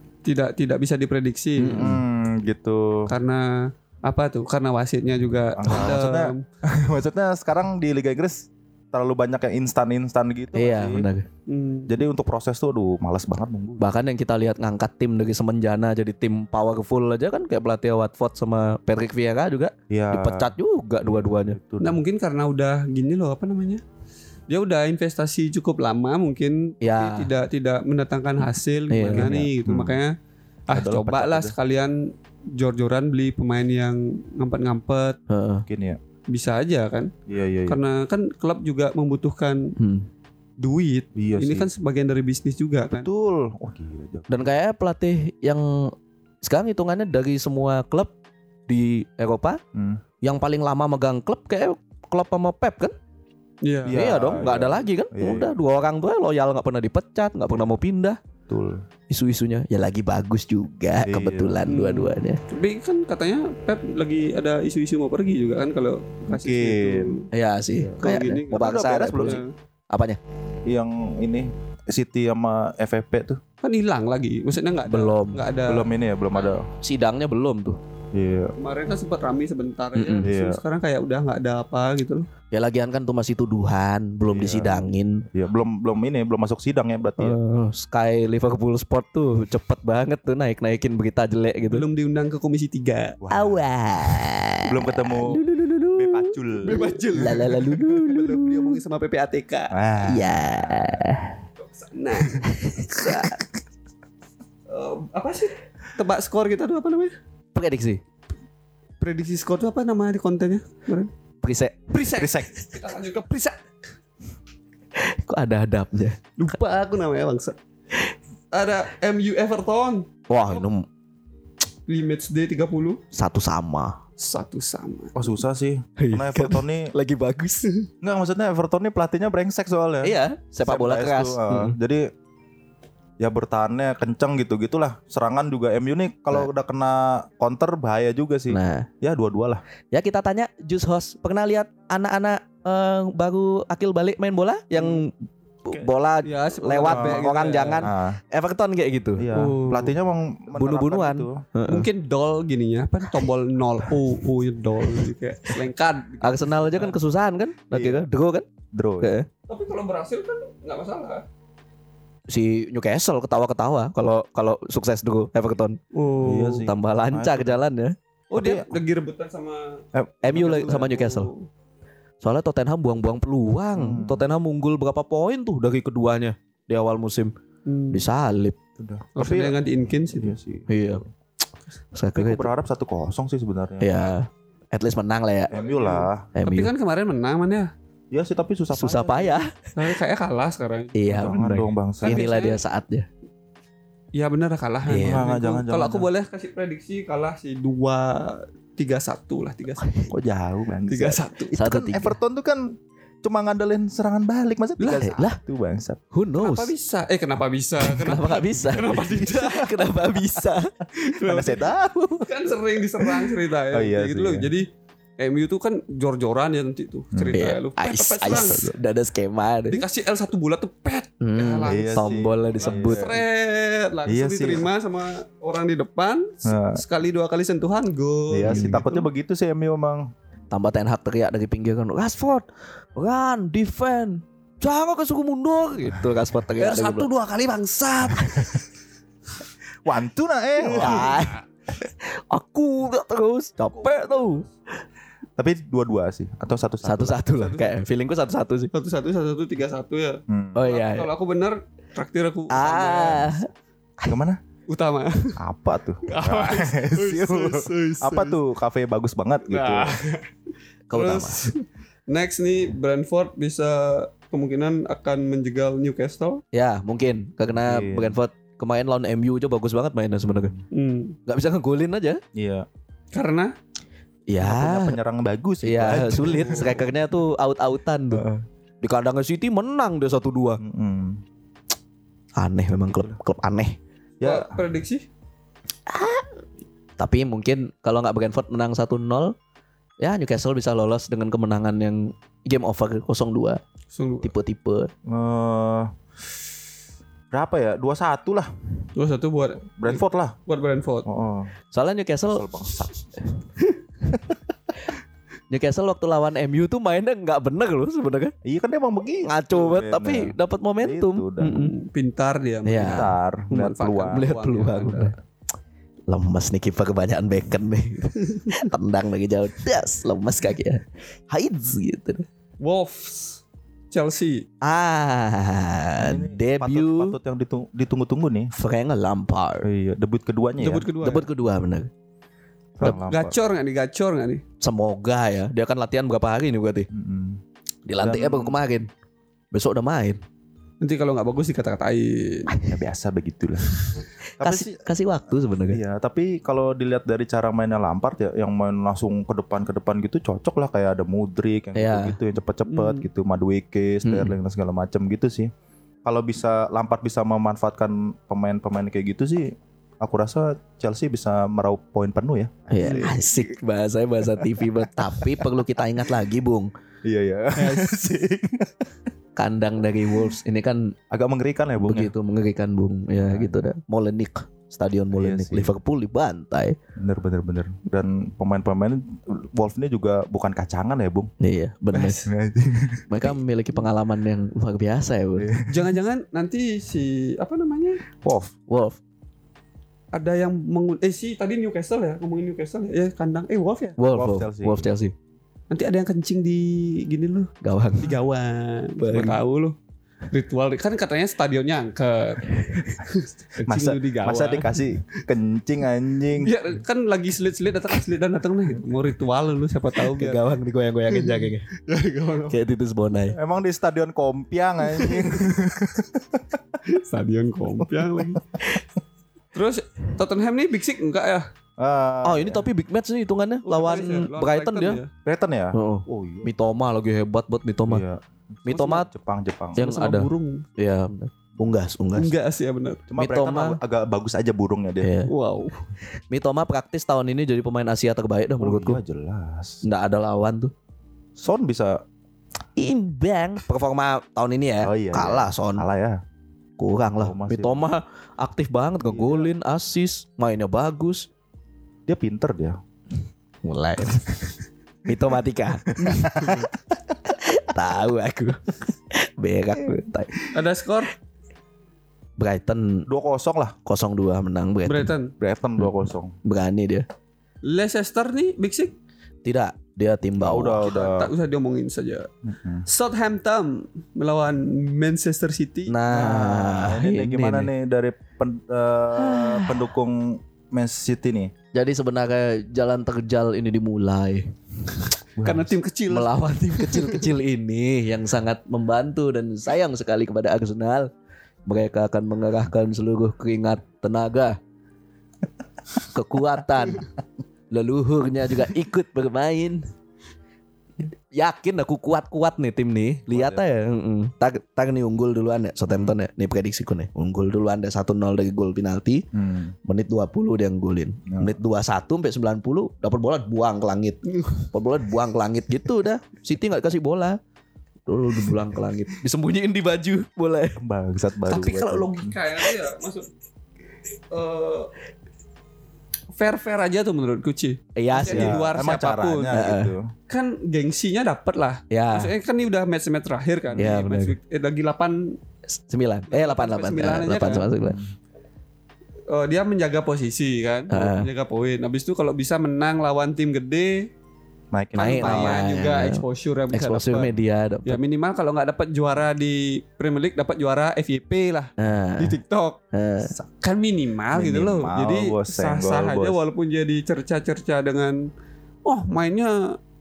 tidak tidak bisa diprediksi Mm-mm. Hmm, gitu. karena apa tuh karena wasitnya juga Ah, maksudnya dalam. maksudnya sekarang di Liga Inggris terlalu banyak yang instan-instan gitu. nggak Iya, sih? benar. Hmm. Jadi untuk proses tuh aduh males banget nunggu. Bahkan yang kita lihat ngangkat tim dari semenjana jadi tim powerful aja kan kayak pelatih Watford sama Patrick Vieira juga Iya. dipecat juga dua-duanya. Itu nah mungkin karena udah gini loh apa namanya dia udah investasi cukup lama mungkin Ya. tapi tidak tidak mendatangkan hasil Iya, gimana nih iya. gitu Hmm. gitu. makanya ah Adalah cobalah pecat aja. sekalian jor-joran beli pemain yang ngampet-ngampet Heeh. mungkin ya. bisa aja kan Iya iya iya. karena kan klub juga membutuhkan Hmm. duit Iya ini sih. kan sebagian dari bisnis juga kan betul. Oh gila. Jack. Dan kayaknya pelatih yang sekarang hitungannya dari semua klub di Eropa Hmm. yang paling lama megang klub kayak klub sama Pep kan? Iya. Iya, iya dong, nggak iya. ada lagi kan? Iya, Udah dua orang tuh loyal nggak pernah dipecat, nggak pernah mau pindah. Betul. Isu-isunya ya lagi bagus juga Iya. kebetulan Hmm. dua-duanya. Tapi kan katanya Pep lagi ada isu-isu mau pergi juga kan kalau kasusnya Mungkin. itu. Iya sih, Kalau kayak gini, tapi udah bangsa beres belum Ya. sih? Apanya? Yang ini City sama FFP tuh Kan hilang lagi. Maksudnya nggak ada Belum. nggak ada. belum ini ya belum ada. Sidangnya belum tuh. Iya. Kemarin kan sempat rame sebentar ya. Mm-mm. terus Iya. Sekarang kayak udah nggak ada apa gitu loh. Ya lagian kan tuh masih tuduhan, belum Iya. disidangin. Iya belum belum ini belum masuk sidang ya berarti. ya. Eh, Sky Liverpool Sport tuh cepet banget tuh naik-naikin berita jelek gitu. Belum diundang ke komisi 3. Wah, Awal. Belum ketemu B Pacul. Bebacul. La la la lu lu lu lu. Belum diomongin sama PPATK. Ah. Iya. Nah. Eh, apa sih? Tebak skor kita tuh apa namanya? Prediksi. Prediksi skor tuh apa namanya di kontennya? Kemarin? Preset. Prisek. Risek. Kita lanjut ke Prisek. Kok ada hadapnya? Lupa aku namanya bangsa. Ada MU Everton. Wah, ini Limits D 30 satu sama. satu sama. Oh susah sih. Karena Everton Iya. nih Lagi bagus. enggak maksudnya Everton nih pelatihnya brengsek soalnya. Iya, sepak bola Sampaes keras. tuh, uh, Mm. Jadi ya bertahannya kenceng gitu gitulah. Serangan juga MU nih kalau udah kena counter bahaya juga sih. Nah, Ya dua-dua lah. ya kita tanya Jus Host, pernah lihat anak-anak eh, baru akil balik main bola yang Kayak- iya, bola Ya, lewat Kayak gitu orang jangan Nah, Everton kayak gitu. iya. Oh. Pelatihnya emang menerapkan Bunuh-bunuan. gitu. Mungkin doll gininya apa tombol nol U U nya doll gitu kayak selengkat. Arsenal aja Ah. kan kesusahan kan? Iya. Akhirnya draw kan? Draw. ya, Kayak- Tapi kalau berhasil kan nggak masalah. si Newcastle ketawa-ketawa kalau kalau sukses dulu Everton Uh, Oh. Iya sih. tambah lancar ke jalan ya. Oh dia lagi rebutan sama ya? MU lagi ya. sama Newcastle. Soalnya Tottenham buang-buang peluang. Hmm. Tottenham unggul berapa poin tuh dari keduanya di awal musim Hmm. disalip. Udah. Tapi Tapi dengan Inkins itu. iya sih. Iya. Saya Tapi kira aku itu. berharap 1-0 sih sebenarnya. Ya, at least menang lah ya. MU lah. Tapi MU. kan kemarin menang man ya. Ya sih tapi susah susah payah. Nah, kayak kalah sekarang. Iya, Jangan bener. dong bangsa. Kan Inilah biasanya- dia saatnya. Ya benar kalah. Iya. Aku- Jangan, Kalau jangan, aku jangan, jangan. boleh kasih prediksi kalah si dua tiga satu lah tiga satu Kok jauh bangsa. tiga satu. Itu Satu kan tiga. Everton tuh kan cuma ngandelin serangan balik masa Lah, tiga lah. satu bangsat. Who knows? Kenapa bisa? Eh kenapa bisa? Kenapa nggak bisa? Kenapa tidak? Kenapa bisa? Mana saya tahu? kan sering diserang cerita ya. Oh, iya Kayak gitu sih, loh. iya. Hmm. Jadi MU tuh kan jor-joran ya nanti tuh ceritanya Iya, lu. Pet, Ice, pet, serang. ice, udah ada skema deh. Dikasih L satu bulat tuh pet. Hmm, Elah, iya sih. tombolnya disebut. Seret, langsung Iya sih. diterima sama orang di depan. Se- Nah. Sekali dua kali sentuhan gol. Iya sih Gitu. takutnya begitu sih MU emang. Tambah Ten Hag teriak dari pinggir kan, Rashford, run, defend, jangan kesuku mundur gitu Rashford L teriak. dari satu belakang. dua kali bangsat. Wantu nah eh. Wah, aku udah terus capek tuh. Tapi dua-dua sih atau satu-satu. Satu-satu lah, kayak feelingku satu-satu sih. satu satu satu satu tiga satu ya. Hmm. Oh iya. iya. Kalau aku benar traktir aku Ah, Kemana? utama. Apa tuh? Us, us, us, Iya us. Apa tuh kafe bagus banget gitu. Nah. kalau Terus next nih Brentford bisa kemungkinan akan menjegal Newcastle. Ya mungkin karena Iya. Brentford kemarin lawan MU aja bagus banget mainnya sebenarnya. Hmm. Gak bisa ngegolin aja. Iya. Karena Punya Ya, penyerang bagus itu ya aja. sulit. Strikernya tuh out-outan tuh. Heeh. Di kandangnya City menang dia 1-2. Mm-mm. Aneh memang klub klub aneh. ya Ya. prediksi Tapi mungkin kalau nggak Brentford menang 1-0, ya Newcastle bisa lolos dengan kemenangan yang game over 0-2 sungguh tipe-tipe. eh, berapa ya? 21 lah. dua satu buat Brentford lah. buat Brentford. Oh, Soalnya Newcastle Newcastle waktu lawan MU tuh mainnya nggak bener loh sebenarnya. Iya kan emang begitu. Ngaco banget Bener. tapi dapat momentum. Itu dah. Mm-mm. Pintar dia. Iya. Bentar, lihat Memanfaatkan peluang. Melihat Peluang peluang. yang ada. Lemes nih kiper kebanyakan bacon nih. Tendang lagi jauh. Das, lemes kakinya. Haiz gitu. Wolves Chelsea. Ah, Ini Patut, debut patut yang ditung- ditunggu-tunggu nih. Frank Lampard. Iya, debut keduanya Debut ya. kedua. Debut kedua bener. Frank Lampard. Gacor nggak nih? Gacor nggak nih? Semoga ya. Dia kan latihan berapa hari nih berarti? Mm-mm. Di lantai Dan- apa kemarin? Besok udah main. Nanti kalau nggak bagus dikata-katain. Ya biasa begitulah. tapi sih Kasih kasih waktu sebenarnya. Iya, tapi kalau dilihat dari cara mainnya Lampard ya, yang main langsung ke depan ke depan gitu cocok lah kayak ada Mudrik yang Iya. gitu yang cepet-cepet Hmm. gitu, Madueke, Sterling dan segala macam gitu sih. Kalau bisa Lampard bisa memanfaatkan pemain-pemain kayak gitu sih, aku rasa Chelsea bisa meraup poin penuh ya. Iya, asik bahasa bahasa TV banget. Tapi perlu kita ingat lagi, Bung. Iya ya. Kandang dari Wolves ini kan Agak mengerikan ya, Bung. ya? begitu mengerikan, Bung. Ya, Nah. Iya gitu dah. Molenik, Stadion Molenik, sih. Liverpool dibantai. Bener bener bener. Dan pemain-pemain Wolf ini juga bukan kacangan ya, Bung. Iya, benar. Mereka memiliki pengalaman yang luar biasa ya, Bung. Iya. Jangan-jangan nanti si apa namanya Wolf. Wolf. ada yang mengun eh si tadi Newcastle ya ngomongin Newcastle ya, ya kandang eh Wolf ya Wolf, Wolf Wolf, Chelsea. Wolf Chelsea. nanti ada yang kencing di gini loh Gawang. di gawang Gak Bang. tahu loh ritual kan katanya stadionnya angker kencing Masa- lu di gawang Masa dikasih kencing anjing. Iya. ya kan lagi selit-selit datang selit dan datang nih mau ritual lu siapa tahu biar gawang Iya. digoyang-goyangin jagengnya. Gawang. Kayak Titus Bonai. Emang di stadion Kompiang anjing. stadion kompiang lagi terus Tottenham nih Big Six enggak ya Ah, Oh, ini tapi big match nih hitungannya iya, lawan Paris ya? Brighton dia. ya? Brighton ya? Heeh. Oh iya. Mitoma lagi hebat buat Mitoma. Iya. Mitoma Jepang Jepang. yang sama ada. burung Ya, bener. unggas, unggas. enggak sih ya benar Cuma Brighton Mitoma. ag- agak bagus aja burungnya dia. Iya. wow Mitoma praktis tahun ini jadi pemain Asia terbaik dah menurutku. Oh, iya, jelas. Nggak ada lawan tuh. Son bisa Imbang performa tahun ini ya. Oh, iya, kalah Son. kalah ya. Kurang lah. Mitoma sih. Mitoma aktif banget ngegolin, asis, mainnya bagus. Dia pinter dia. Mulai. Mitomatika. Tahu aku. Berak gue, tai. ada skor Brighton 2-0 lah 0-2 menang Brighton. Brighton Brighton Hmm. 2-0. Berani dia. Leicester nih Big Six Tidak, dia tim Nah, bawah. udah udah. tak usah diomongin saja. Mm-mm. Southampton melawan Manchester City. Nah, Nah, ini, nih gimana nih, dari pen- eh, pendukung Man City nih? Jadi sebenarnya jalan terjal ini dimulai Kan karena tim kecil. melawan tim kecil-kecil ini yang sangat membantu dan sayang sekali kepada Arsenal. Mereka akan mengerahkan seluruh keringat, tenaga, kekuatan, leluhurnya juga ikut bermain yakin aku kuat-kuat nih tim nih. Lihat Kuat aja. heeh. Tag, tag nih unggul duluan ya Southampton ya. Nih prediksiku nih. Unggul duluan deh 1-0 dari gol penalti. Hmm. Menit 20 dia nggolin. Ya. Menit 21 sampai 90 dapat bola buang ke langit. Dapat bola buang ke langit gitu udah. City nggak kasih bola. Dulu dibuang ke langit. Disembunyiin di baju bola. Bangsat baru. Tapi kalau baru. logika Kayaknya ya maksud eh, fair fair aja tuh menurut Kuci. Iya Jadi sih. di luar emang siapapun. caranya Heeh. gitu. Kan gengsinya dapet lah. Ya, Maksudnya kan ini udah match match terakhir kan. Iya, Ini match benar. week- eh, lagi 8 9. Eh 8 8. Sembilan aja 8 kan? eh, dia menjaga posisi kan, Ah. menjaga poin. Habis itu kalau bisa menang lawan tim gede, Naikin kan Naik lumayan lawan, juga ya. exposure yang bisa Exposure dapat. media dapat. Ya minimal kalau nggak dapat juara di Premier League dapat juara FYP lah Nah, di TikTok. eh, kan minimal, gitu loh Minimal, jadi bos, sah senggol, sah aja bos. walaupun jadi cerca-cerca dengan oh mainnya